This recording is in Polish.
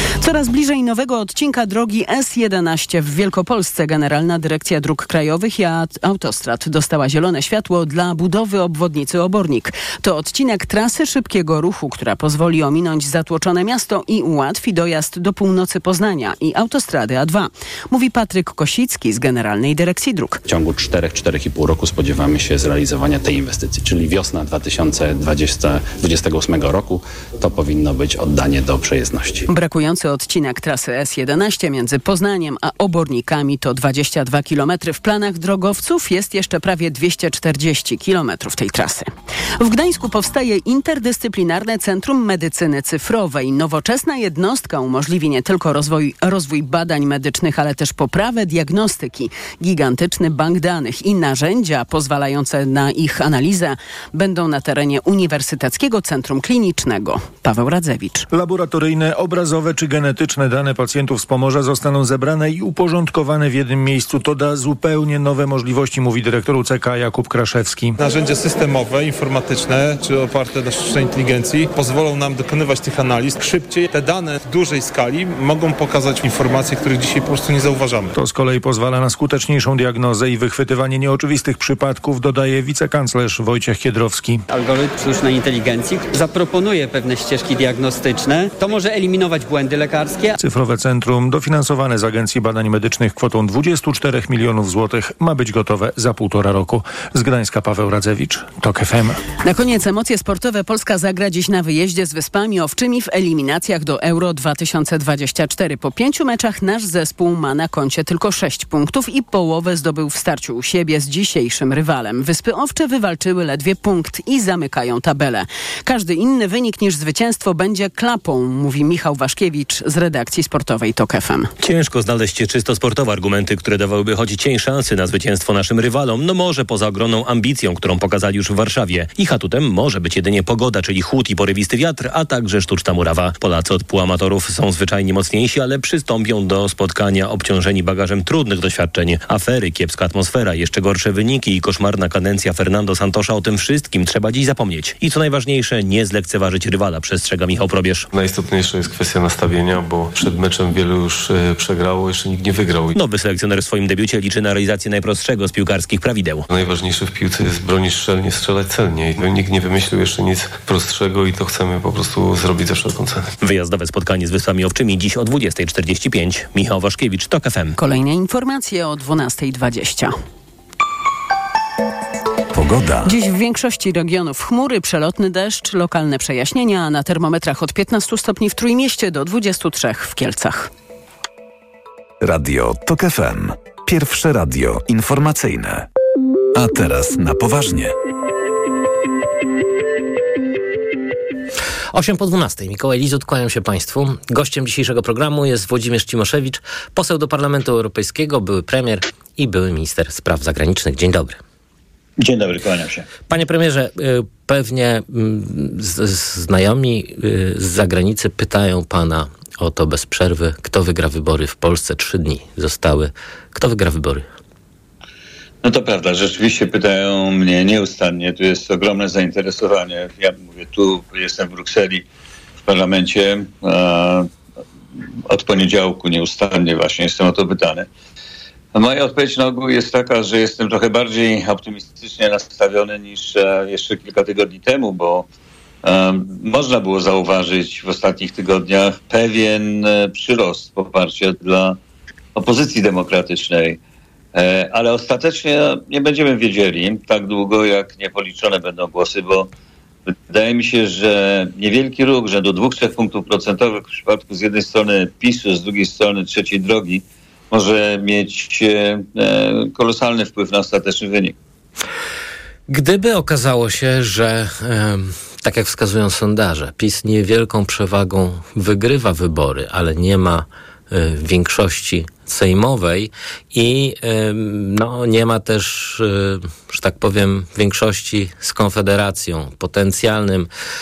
Coraz bliżej nowego odcinka drogi S11 w Wielkopolsce Generalna Dyrekcja Dróg Krajowych i Autostrad dostała zielone światło dla budowy obwodnicy Obornik. To odcinek trasy szybkiego ruchu, która pozwoli ominąć zatłoczone miasto i ułatwi dojazd do północy Poznania i autostrady A2. Mówi Patryk Kosicki z Generalnej Dyrekcji Dróg. W ciągu 4-4,5 roku spodziewamy się zrealizowania tej inwestycji, czyli wiosna 2028 roku to powinno być oddanie do przejezdności. Brakujący odcinek trasy S11 między Poznaniem a Obornikami to 22 km. W planach drogowców jest jeszcze prawie 240 km tej trasy. W Gdańsku powstaje interdyscyplinarne Centrum Medycyny Cyfrowej. Nowoczesna jednostka umożliwi nie tylko rozwój, rozwój badań medycznych, ale też poprawę diagnostyki. Gigantyczny bank danych i narzędzia pozwalające na ich analizę będą na terenie Uniwersyteckiego Centrum Klinicznego. Paweł Radzewicz. Laboratoryjne, obrazowe czy genetyczne dane pacjentów z Pomorza zostaną zebrane i uporządkowane w jednym miejscu. To da zupełnie nowe możliwości, mówi dyrektor UCK Jakub Kraszewski. Narzędzia systemowe, informatyczne czy oparte na sztucznej inteligencji pozwolą nam dokonywać tych analiz szybciej. Te dane w dużej skali mogą pokazać informacje, których dzisiaj po prostu nie zauważamy. To z kolei pozwala na skuteczniejszą diagnozę i wychwytywanie nieoczywistych przypadków, dodaje wicekanclerz Wojciech Kiedrowski. Algorytm sztucznej inteligencji zaproponuje pewne ścieżki diagnostyczne. To może eliminować błędy lekarskie. Cyfrowe Centrum, dofinansowane z Agencji Badań Medycznych kwotą 24 milionów złotych, ma być gotowe za półtora roku. Z Gdańska Paweł Radzewicz, TOK FM. Na koniec emocje sportowe. Polska zagra dziś na wyjeździe z Wyspami Owczymi w eliminacjach do Euro 2024. Po pięciu meczach nasz zespół ma na koncie tylko sześć punktów i połowę zdobył w starciu u siebie z dzisiejszym rywalem. Wyspy Owcze wywalczyły ledwie punkt i zamykają tabelę. Każdy inny wynik niż zwycięstwo będzie klapą, mówi Michał Waszkiewicz z redakcji sportowej TOK FM. Ciężko znaleźć czysto sportowe argumenty, które dawałyby choć cień szansy na zwycięstwo naszym rywalom. No może poza ogromną ambicją, którą pokazali już w Warszawie. Ich atutem może być jedynie pogoda, czyli chłód i porywisty wiatr, a także sztuczna murawa. Polacy od półamatorów są zwyczajnie mocniejsi, ale przystąpią do spotkania obciążeni bagażem trudnych doświadczeń. Afery, kiepska atmosfera, jeszcze gorsze wyniki i koszmarna kadencja Fernando Santosza o tym wszystkim trzeba dziś zapomnieć. I co najważniejsze, nie zlekceważyć rywala, przestrzega Michał Probierz. Najistotniejsza jest kwestia nastawienia, bo przed meczem wielu już e, przegrało, jeszcze nikt nie wygrał. Nowy selekcjoner w swoim debiucie liczy na realizację najprostszego z piłkarskich prawideł. Najważniejsze w piłce jest bronić szczelnie, strzelać celnie. I nikt nie wymyślił jeszcze nic prostszego i to chcemy po prostu zrobić za wszelką cenę. Wyjazdowe spotkanie z Wyspami Owczymi dziś o 20.45. Michał Waszkiewicz, TOK FM. Kolejne informacje Informacje o 12.20. Pogoda. Dziś w większości regionów chmury, przelotny deszcz, lokalne przejaśnienia, a na termometrach od 15 stopni w Trójmieście do 23 w Kielcach. Radio TOK FM. Pierwsze radio informacyjne. A teraz na poważnie. 8 po 12. Mikołaj Lizut, kłaniam się Państwu. Gościem dzisiejszego programu jest Włodzimierz Cimoszewicz, poseł do Parlamentu Europejskiego, były premier i były minister spraw zagranicznych. Dzień dobry. Dzień dobry, kłaniam się. Panie premierze, y, pewnie mm, znajomi y, z zagranicy pytają pana o to bez przerwy, kto wygra wybory w Polsce. Trzy dni zostały. Kto wygra wybory? No to prawda, rzeczywiście pytają mnie nieustannie. Tu jest ogromne zainteresowanie. Ja mówię, tu jestem w Brukseli, w parlamencie. Od poniedziałku nieustannie właśnie jestem o to pytany. Moja odpowiedź na ogół jest taka, że jestem trochę bardziej optymistycznie nastawiony niż e, jeszcze kilka tygodni temu, bo um, można było zauważyć w ostatnich tygodniach pewien e, przyrost poparcia dla opozycji demokratycznej. E, ale ostatecznie nie będziemy wiedzieli tak długo, jak niepoliczone będą głosy, bo wydaje mi się, że niewielki ruch dwóch, trzech punktów procentowych w przypadku z jednej strony PiSu, z drugiej strony trzeciej drogi może mieć e, kolosalny wpływ na ostateczny wynik. Gdyby okazało się, że tak jak wskazują sondaże, PiS niewielką przewagą wygrywa wybory, ale nie ma e, większości sejmowej i no, nie ma też, e, że tak powiem, większości z Konfederacją, potencjalnym